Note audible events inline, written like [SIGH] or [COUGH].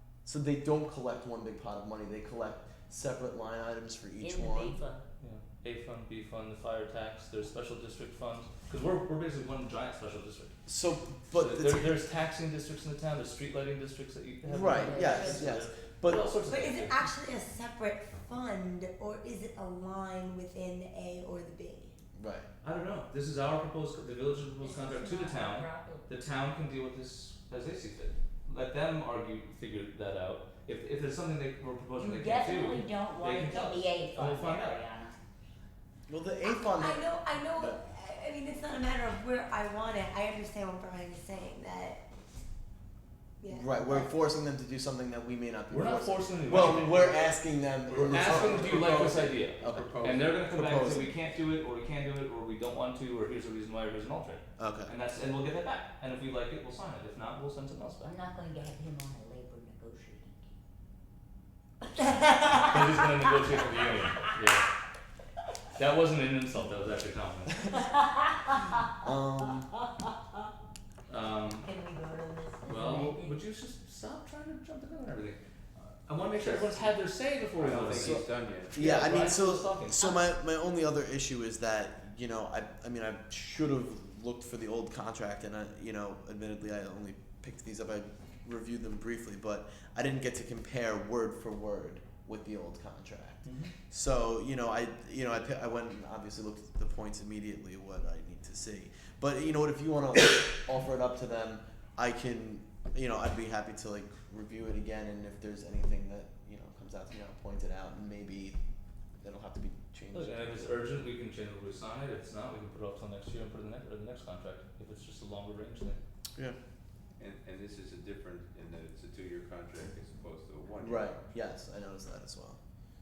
So they don't collect one big pot of money. They collect separate line items for in the each B one. fund, Yeah. A fund, B fund, the fire tax, there's special district funds. Because we're, we're basically one giant special district. So, So but the there, t- there's taxing districts in the town, there's street lighting districts that you have. right, Yeah. yes, So yes, there- all but sorts of But things. is it actually a separate fund or is it a line within the A or the B? right. I don't know. This is our proposed, the village's proposed contract to the town. The town can deal with this as they see fit. Let them argue, figure that out. If, if there's something they were proposing you they can't do, definitely don't want it they can in tell us, the A and we'll fund, find out. Ariana. Well, the A fund. I know, I know, Yeah. I- I mean, it's not a matter of where I want it, I understand what Brian is saying, that, yeah. Right, we're forcing them to do something that we may not be. we're not forcing. forcing them. to do Well, anything. we're asking them. We're asking, do you like this Okay. idea? And they're gonna come back and say, we can't do it, or we can do it, or we don't want to, or here's a reason why, or here's an alternate. Okay. And that's, and we'll get that back. And if we like it, we'll sign it. If not, we'll send something else back. I'm not going to have him on a labor negotiating team. Cause he's gonna negotiate with the union, [LAUGHS] yeah. That wasn't an insult, that was actually a compliment. Um. Um, Can we go to this? well, would you just stop trying to jump the gun and everything? Uh, I wanna make sure everyone's had their say before we I don't vote. think he's done yet. Yeah, I mean, Brian's so still talking. so my my only other issue is that you know I I mean I should have looked for the old contract and I you know admittedly I only picked these up I reviewed them briefly but I didn't get to compare word for word with the old contract. Mm-hmm. So you know, I you know I, pi- I went and obviously looked at the points immediately what I need to see. But you know what, if you want to [COUGHS] offer it up to them, I can. You know, I'd be happy to like review it again, and if there's anything that you know comes out to me, I'll point it out, and maybe it'll have to be changed. Look, and if it's urgent, we can generally sign it. If it's not, we can put it off till next year and put it in the next, or the next contract, if it's just a longer range thing. And, and this is a different, in that it's a two-year contract as opposed to a one-year. Right. Yes, I noticed that as well.